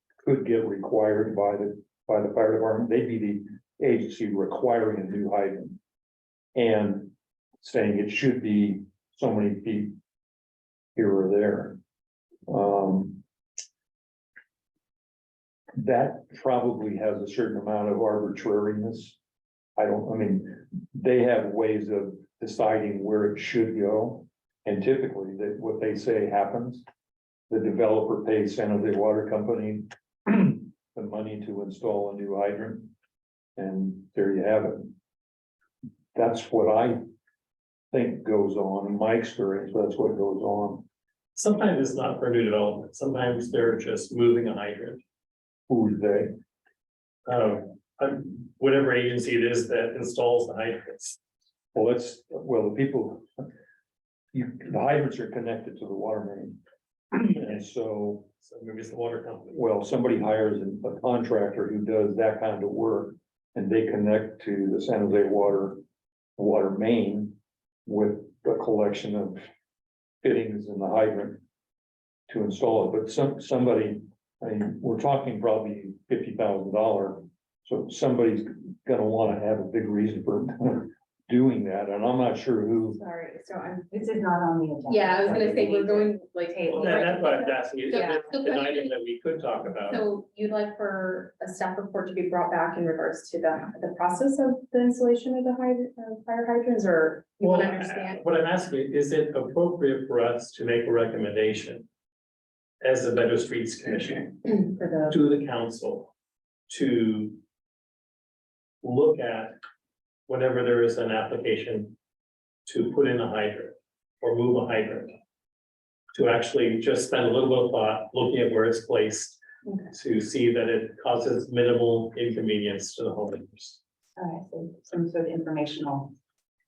could get required by the, by the fire department, they'd be the agency requiring a new hydrant. And saying it should be so many feet here or there. Um. That probably has a certain amount of arbitrariness. I don't, I mean, they have ways of deciding where it should go. And typically, that what they say happens. The developer pays San Jose Water Company the money to install a new hydrant. And there you have it. That's what I think goes on, in my experience, that's what goes on. Sometimes it's not for new development, sometimes they're just moving a hydrant. Who's they? Um, um, whatever agency it is that installs the hydrants. Well, it's, well, the people. You, the hydrants are connected to the water main, and so, So maybe it's the water company. well, somebody hires a a contractor who does that kind of work. And they connect to the San Jose Water, water main with a collection of fittings in the hydrant. To install it, but some, somebody, I mean, we're talking probably fifty thousand dollar. So somebody's gonna wanna have a big reason for doing that, and I'm not sure who. Sorry, so I'm, this is not on the agenda. Yeah, I was gonna say, we're going like. Well, that- that's what I was asking, is Yeah. it an item that we could talk about? So you'd like for a staff report to be brought back in regards to the, the process of the installation of the hyd- uh, fire hydrants or you Well, want to I- understand? what I'm asking, is it appropriate for us to make a recommendation? As the Better Streets Commission, For to the council, to. Look at whenever there is an application to put in a hydrant or move a hydrant. To actually just spend a little bit of thought, looking at where it's placed, Okay. to see that it causes minimal inconvenience to the homeowners. All right, so some sort of informational.